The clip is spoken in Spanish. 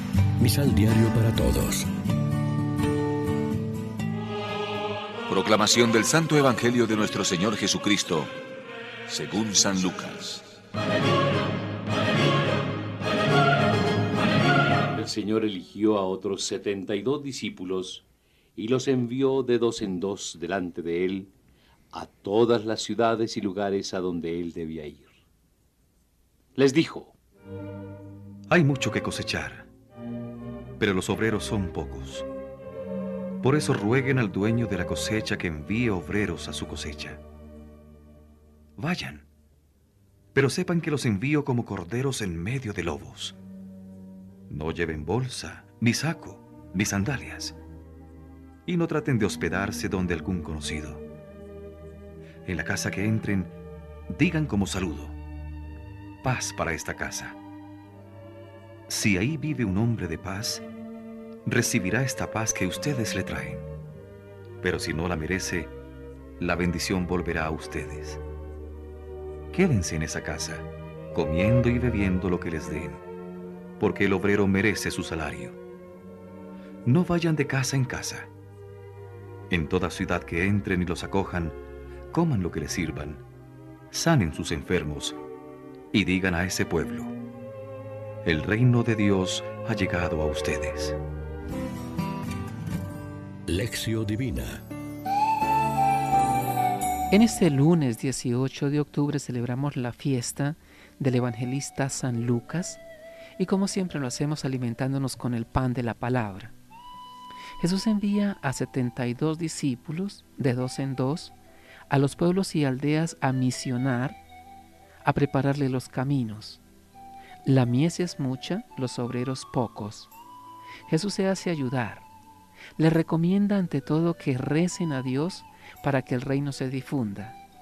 Misal Diario para Todos. Proclamación del Santo Evangelio de nuestro Señor Jesucristo, según San Lucas. El Señor eligió a otros setenta y dos discípulos y los envió de dos en dos delante de él a todas las ciudades y lugares a donde él debía ir. Les dijo, Hay mucho que cosechar, pero los obreros son pocos. Por eso rueguen al dueño de la cosecha que envíe obreros a su cosecha. Vayan, pero sepan que los envío como corderos en medio de lobos. No lleven bolsa, ni saco, ni sandalias, y no traten de hospedarse donde algún conocido. En la casa que entren, digan como saludo, paz para esta casa. Si ahí vive un hombre de paz, recibirá esta paz que ustedes le traen. Pero si no la merece, la bendición volverá a ustedes. Quédense en esa casa, comiendo y bebiendo lo que les den, porque el obrero merece su salario. No vayan de casa en casa. En toda ciudad que entren y los acojan, coman lo que les sirvan, sanen sus enfermos y digan a ese pueblo, el reino de Dios ha llegado a ustedes. Lección Divina En este lunes 18 de octubre celebramos la fiesta del evangelista San Lucas y como siempre lo hacemos alimentándonos con el pan de la palabra. Jesús envía a 72 discípulos de dos en dos a los pueblos y aldeas a misionar, a prepararle los caminos. La mies es mucha, los obreros pocos. Jesús se hace ayudar. Le recomienda ante todo que recen a Dios para que el reino se difunda.